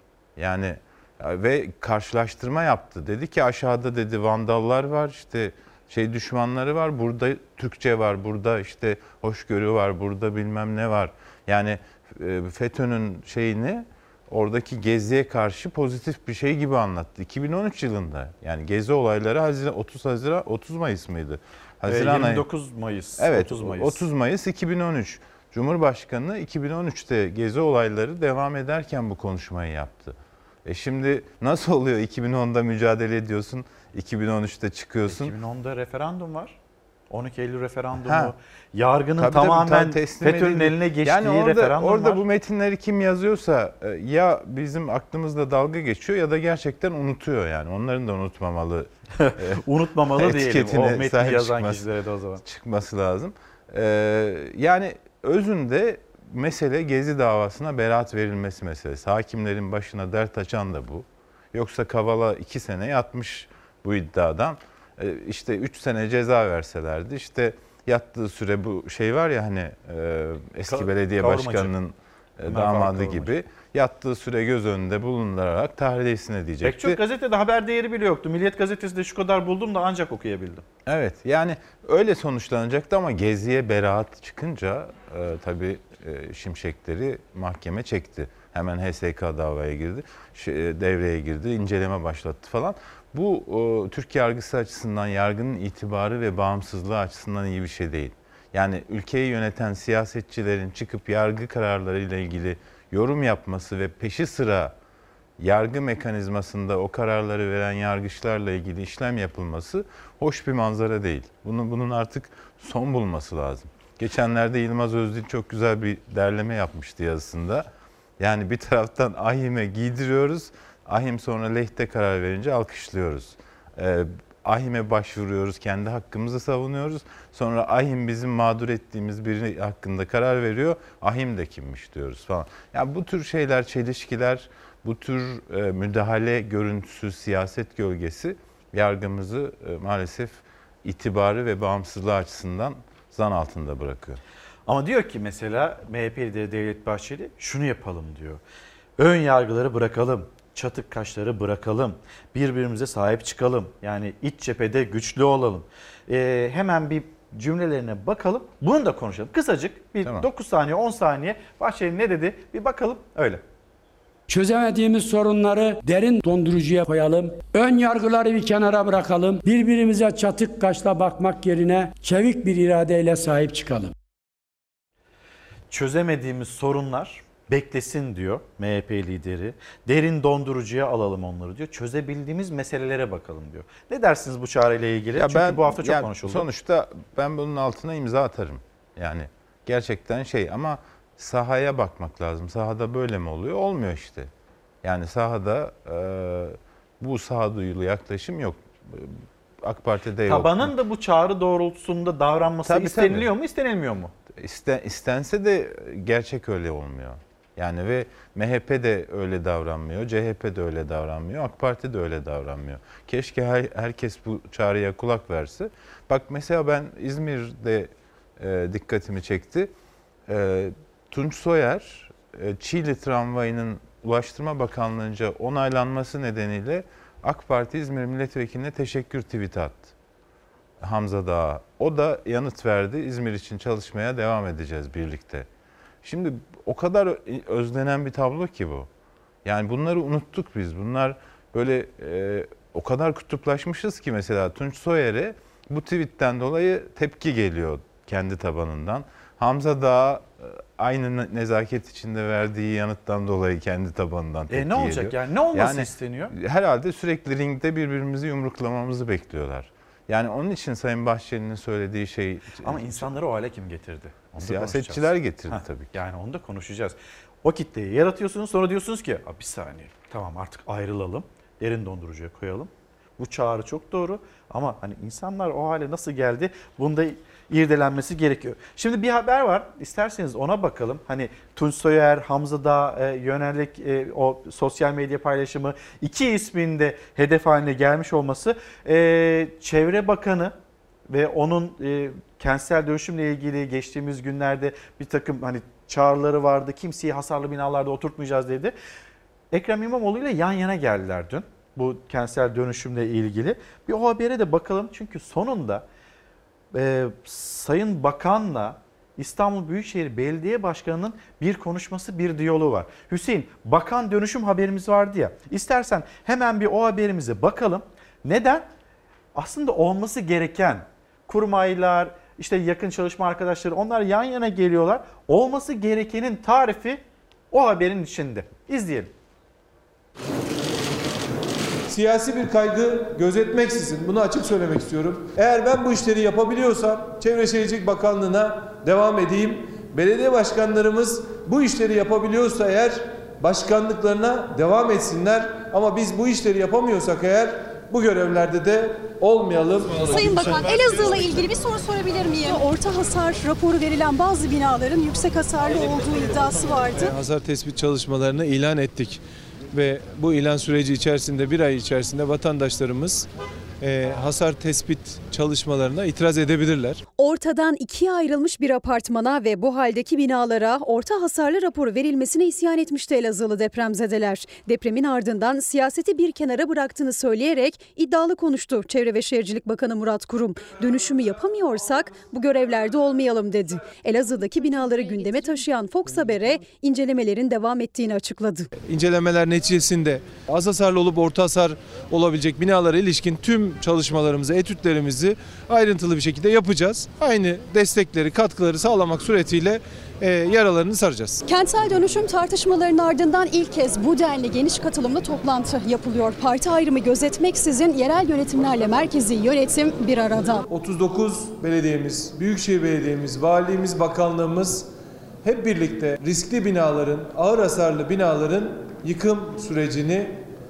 Yani ya ve karşılaştırma yaptı. Dedi ki aşağıda dedi vandallar var işte şey düşmanları var. Burada Türkçe var. Burada işte hoşgörü var. Burada bilmem ne var. Yani e, FETÖ'nün şeyini oradaki geziye karşı pozitif bir şey gibi anlattı. 2013 yılında yani gezi olayları Haziran 30 Haziran 30 Mayıs mıydı? Haziran ayı- 29 Mayıs. Evet 30 Mayıs. 30 Mayıs 2013. Cumhurbaşkanı 2013'te gezi olayları devam ederken bu konuşmayı yaptı. E şimdi nasıl oluyor 2010'da mücadele ediyorsun, 2013'te çıkıyorsun. 2010'da referandum var. 12 Eylül referandumu. Ha. Yargının Tabii tabii, tamamen tam teslim FETÖ'nün eline geçtiği yani orada, referandum orada var. bu metinleri kim yazıyorsa e, ya bizim aklımızda dalga geçiyor ya da gerçekten unutuyor yani. Onların da unutmamalı. e, Unutmamalı diyelim. O metni yazan çıkması- kişilere de o zaman. Çıkması lazım. E, yani özünde mesele Gezi davasına beraat verilmesi meselesi. Hakimlerin başına dert açan da bu. Yoksa Kavala iki sene yatmış bu iddiadan. E, işte üç sene ceza verselerdi işte yattığı süre bu şey var ya hani e, eski Ka- belediye kavurmacı. başkanının e, damadı Kavurmacı. gibi yattığı süre göz önünde bulundurarak tahliyesine Pek diyecekti. çok gazetede haber değeri bile yoktu. Milliyet gazetesinde şu kadar buldum da ancak okuyabildim. Evet yani öyle sonuçlanacaktı ama Gezi'ye beraat çıkınca e, tabii e, şimşekleri mahkeme çekti. Hemen HSK davaya girdi, e, devreye girdi, inceleme başlattı falan. Bu e, Türk yargısı açısından, yargının itibarı ve bağımsızlığı açısından iyi bir şey değil. Yani ülkeyi yöneten siyasetçilerin çıkıp yargı kararlarıyla ilgili yorum yapması ve peşi sıra yargı mekanizmasında o kararları veren yargıçlarla ilgili işlem yapılması hoş bir manzara değil. Bunun, bunun artık son bulması lazım. Geçenlerde Yılmaz Özdil çok güzel bir derleme yapmıştı yazısında. Yani bir taraftan ahime giydiriyoruz, ahim sonra lehte karar verince alkışlıyoruz. Ee, ahime başvuruyoruz, kendi hakkımızı savunuyoruz. Sonra ahim bizim mağdur ettiğimiz biri hakkında karar veriyor. Ahim de kimmiş diyoruz falan. Yani bu tür şeyler, çelişkiler, bu tür e, müdahale görüntüsü, siyaset gölgesi yargımızı e, maalesef itibarı ve bağımsızlığı açısından zan altında bırakıyor. Ama diyor ki mesela MHP lideri Devlet Bahçeli şunu yapalım diyor. Ön yargıları bırakalım, çatık kaşları bırakalım, birbirimize sahip çıkalım. Yani iç cephede güçlü olalım. Ee, hemen bir cümlelerine bakalım. Bunu da konuşalım. Kısacık bir Tamam. 9 saniye 10 saniye Bahçeli ne dedi bir bakalım öyle. Çözemediğimiz sorunları derin dondurucuya koyalım. Ön yargıları bir kenara bırakalım. Birbirimize çatık kaşla bakmak yerine çevik bir iradeyle sahip çıkalım. Çözemediğimiz sorunlar beklesin diyor MHP lideri. Derin dondurucuya alalım onları diyor. Çözebildiğimiz meselelere bakalım diyor. Ne dersiniz bu çağrıyla ilgili? Çünkü bu hafta çok yani konuşuldu. Sonuçta ben bunun altına imza atarım. Yani gerçekten şey ama sahaya bakmak lazım. Sahada böyle mi oluyor? Olmuyor işte. Yani sahada e, bu sağduyulu yaklaşım yok. AK Parti'de yok. Tabanın da bu çağrı doğrultusunda davranması Tabii, isteniliyor tabii. mu, istenilmiyor mu? İsten, istense de gerçek öyle olmuyor. Yani ve MHP de öyle davranmıyor, CHP de öyle davranmıyor, AK Parti de öyle davranmıyor. Keşke her, herkes bu çağrıya kulak verse. Bak mesela ben İzmir'de e, dikkatimi çekti. E, Tunç Soyer, e, Çiğli tramvayının Ulaştırma Bakanlığı'nca onaylanması nedeniyle AK Parti İzmir Milletvekiline teşekkür tweet attı. Hamza Dağ. O da yanıt verdi. İzmir için çalışmaya devam edeceğiz birlikte. Şimdi o kadar özlenen bir tablo ki bu. Yani bunları unuttuk biz. Bunlar böyle e, o kadar kutuplaşmışız ki mesela Tunç Soyer'e bu tweetten dolayı tepki geliyor kendi tabanından. Hamza Dağ e, aynı nezaket içinde verdiği yanıttan dolayı kendi tabanından tepki E ne olacak geliyor. yani? Ne olması isteniyor? Herhalde sürekli ringde birbirimizi yumruklamamızı bekliyorlar. Yani onun için Sayın Bahçeli'nin söylediği şey... Ama insanları o hale kim getirdi? Onu da Siyasetçiler konuşacağız. getirdi Ha, tabii ki. Yani onu da konuşacağız. O kitleyi yaratıyorsunuz sonra diyorsunuz ki "Aa, bir saniye tamam artık ayrılalım. Derin dondurucuya koyalım. Bu çağrı çok doğru ama hani insanlar o hale nasıl geldi bunda irdelenmesi gerekiyor. Şimdi bir haber var isterseniz ona bakalım. Hani Tunç Soyer, Hamza Dağ e, yönelik e, o sosyal medya paylaşımı iki ismin de hedef haline gelmiş olması e, Çevre Bakanı ve onun e, kentsel dönüşümle ilgili geçtiğimiz günlerde bir takım hani çağrıları vardı. Kimseyi hasarlı binalarda oturtmayacağız dedi. Ekrem İmamoğlu ile yan yana geldiler dün bu kentsel dönüşümle ilgili. Bir o habere de bakalım çünkü sonunda e, Sayın Bakan'la İstanbul Büyükşehir Belediye Başkanı'nın bir konuşması, bir diyaloğu var. Hüseyin, bakan dönüşüm haberimiz vardı ya. İstersen hemen bir o haberimize bakalım. Neden? Aslında olması gereken kurmaylar, işte yakın çalışma arkadaşları onlar yan yana geliyorlar. Olması gerekenin tarifi o haberin içinde. İzleyelim. Siyasi bir kaygı gözetmeksizin bunu açık söylemek istiyorum. Eğer ben bu işleri yapabiliyorsam Çevre Şehircilik Bakanlığı'na devam edeyim. Belediye başkanlarımız bu işleri yapabiliyorsa eğer başkanlıklarına devam etsinler. Ama biz bu işleri yapamıyorsak eğer bu görevlerde de olmayalım. Sayın Bakan Elazığ'la ilgili bir soru sorabilir miyim? Orta hasar raporu verilen bazı binaların yüksek hasarlı olduğu iddiası vardı. Hasar tespit çalışmalarını ilan ettik ve bu ilan süreci içerisinde bir ay içerisinde vatandaşlarımız e, hasar tespit çalışmalarına itiraz edebilirler. Ortadan ikiye ayrılmış bir apartmana ve bu haldeki binalara orta hasarlı raporu verilmesine isyan etmişti Elazığlı depremzedeler. Depremin ardından siyaseti bir kenara bıraktığını söyleyerek iddialı konuştu Çevre ve Şehircilik Bakanı Murat Kurum. Dönüşümü yapamıyorsak bu görevlerde olmayalım dedi. Elazığ'daki binaları gündeme taşıyan Fox Haber'e incelemelerin devam ettiğini açıkladı. İncelemeler neticesinde az hasarlı olup orta hasar olabilecek binalara ilişkin tüm tüm çalışmalarımızı, etütlerimizi ayrıntılı bir şekilde yapacağız. Aynı destekleri, katkıları sağlamak suretiyle e, yaralarını saracağız. Kentsel dönüşüm tartışmalarının ardından ilk kez bu denli geniş katılımlı toplantı yapılıyor. Parti ayrımı gözetmeksizin yerel yönetimlerle merkezi yönetim bir arada. 39 belediyemiz, Büyükşehir Belediyemiz, Valiliğimiz, Bakanlığımız hep birlikte riskli binaların, ağır hasarlı binaların yıkım sürecini